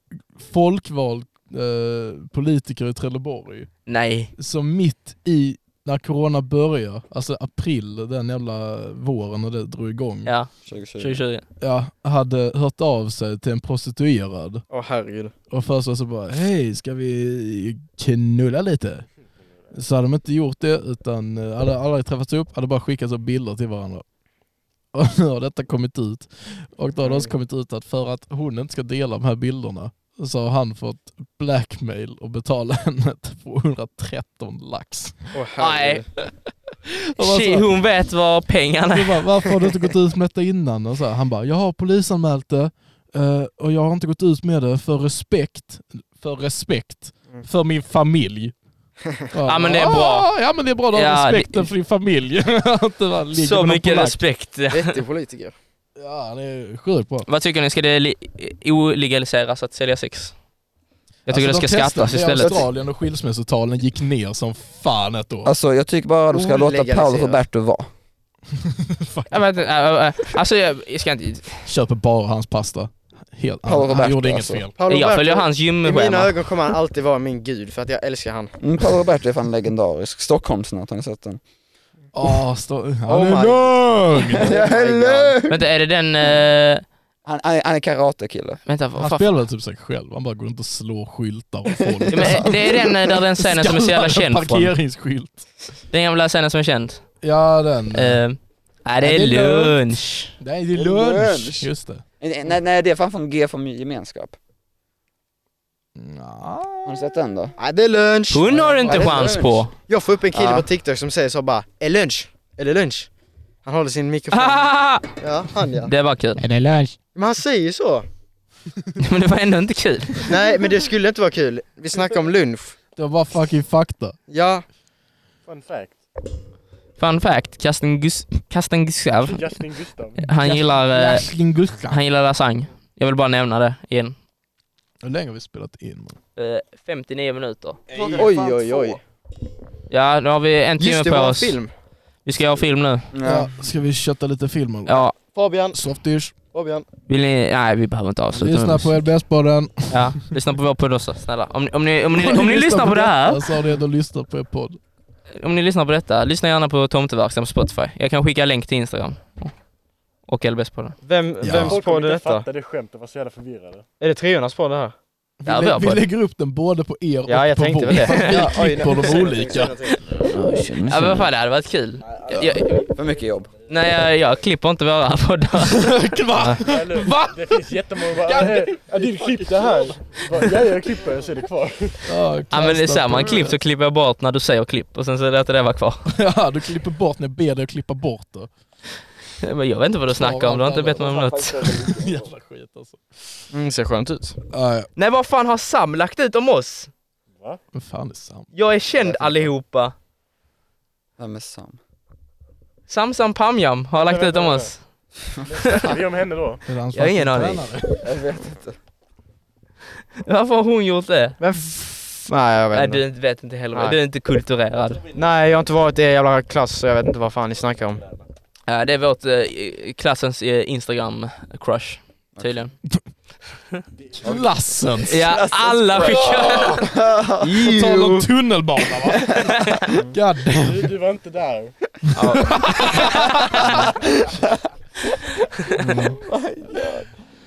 folkvald eh, politiker i Trelleborg Nej. som mitt i när corona börjar, alltså april, den jävla våren när det drog igång, Ja, 2020. 2020. ja, hade hört av sig till en prostituerad Åh herregud. och först var så bara hej ska vi knulla lite? Så hade de inte gjort det utan eh, hade aldrig träffats upp, hade bara skickat så bilder till varandra. Och nu har detta kommit ut. Och då har det också kommit ut att för att hon inte ska dela de här bilderna så har han fått blackmail och betala henne 213 lax. Åh Nej. herregud. Och bara så- Tji, hon vet var pengarna Jag är. bara, varför har du inte gått ut med detta innan? Och så här, han bara, jag har polisanmält det eh, och jag har inte gått ut med det för respekt, för respekt, Mm. för min familj. Ja "Ah, men det är bra. Ja men det är bra, du har Ja, respekten det- för din familj. Att det bara ligger Så med någon mycket polack. respekt. Vettig politiker. Ja det är sjukt bra. Vad tycker ni? Ska det li- olegaliseras att sälja sex? Jag tycker Alltså, det de ska testade skattas det i istället. Australien och skilsmässotalen gick ner som fan ett år. Alltså jag tycker bara du ska låta Paolo Olegaliserat. Roberto vara. Fuck. Jag vet, inte, äh, äh, alltså jag, jag ska inte... Köper bara hans pasta. Helt, Paolo han, han Roberto, gjorde inget alltså. fel. Paolo Jag Roberto, följer hans I mina gymschema. ögon kommer han alltid vara min gud för att jag älskar han. Mm, Paolo Roberto är fan legendarisk. Stockholmsnatt, har ni sett den? Åh, Ah, stå, han Oh är my- lugn! Ja, hello! Vänta, är det den... äh, Han, han, är- han är karatekille. vänta, vad Han fan? spelar väl typ sig själv, han bara går runt och slår skyltar och folk. Ja, men, äh, det är den äh, där den scenen som är så jävla känd från. Parkeringsskylt. Den jävla scenen som är känd. Ja den. Äh, Nej, det är det är lugnt. lunch. Nej det är det är lunch. lunch. Just det. Nej, nej, nej Eh, det är fan från G från gemenskap. Nja. Har ni sett den då? Nej det är lunch! Hon har du Ja, inte det är chans lunch. på. Jag får upp en kille Ja. på TikTok som säger så bara Är lunch? Är det lunch? Han håller sin mikrofon. Ah! Ja, han ja. Det var kul. Är det lunch? Men han säger ju så. Men det var ändå inte kul. Nej men det skulle inte vara kul. Vi snackar om lunch. Det var bara fucking Eh, fakta. Ja, Fun fact. Fun fact, Kasten, Gus- Kasten Gustav, Justin Gustav. han gillar, eh, Jasling Gustav. han gillar lasagne. Jag vill bara nämna det igen. Hur länge har vi spelat in? Man? Eh, 59 minuter. oj oj oj. Ja, nu har vi en timme Just det, på var oss. film. Vi ska göra film nu. Ja. Ja. Ska vi kötta lite film eller? Ja, Fabian, Softish. Fabian. vill ni? Nej, vi behöver inte avsluta. Lyssna på LBS-podden. Ja, lyssna på vår podd också, snälla. Om, ni- om, ni, om, ni, om ni lyssnar på det detta här, Så har ni ändå lyssnat på er podd. om ni lyssnar på detta, lyssna gärna på Tomteverkstan på Spotify. Jag kan skicka länk till Instagram. Och LBS på den. Vem, Ja. vems Folk kommer podd är inte detta? fatta det skämtet, var så jävla förvirrade. Är det treornas podd det här? Vi, Ja, vi lä- har vi podd. lägger upp den både på er Ja, och jag på tänkte vår. väl det. Fast vi klipper dem olika. Ja, men vad fan, det hade varit kul. Jag, jag, För mycket jobb. Nej jag, jag klipper inte våra poddar. Va? Va? Det finns jättemånga bara, "Eh, Adil klipp det här. Bara, Ja, jag klipper och så är det kvar. Ja, Ja men det är kasta samma på- klipp så klipper jag bort när du säger klipp och sen så låter det vara kvar. Ja, du klipper bort när jag ber dig att klippa bort det. Men jag vet inte vad du snackar om, du har inte bett mig om något. Jävla skit alltså. Mm, ser skönt ut. Nej, Nej vad fan har Sam lagt ut om oss? men fan det är sant. Jag är känd allihopa. Vem är Sam? Sam Sam Pamjam har lagt ut om oss. Är vi om henne då? Är det hans Jag har ingen fasta aning. tränare? Varför har hon gjort det? Men f- Nej jag vet Nej inte. du inte- vet inte heller, Nej. du är inte kulturerad. Nej jag har inte varit i er jävla klass så jag vet inte vad fan ni snackar om. Ja, det är vårt, eh, klassens eh, Instagram-crush. Tydligen. Klassens! Ja, alla skickar... På tal om tunnelbana va? God damn. Du, du var inte där.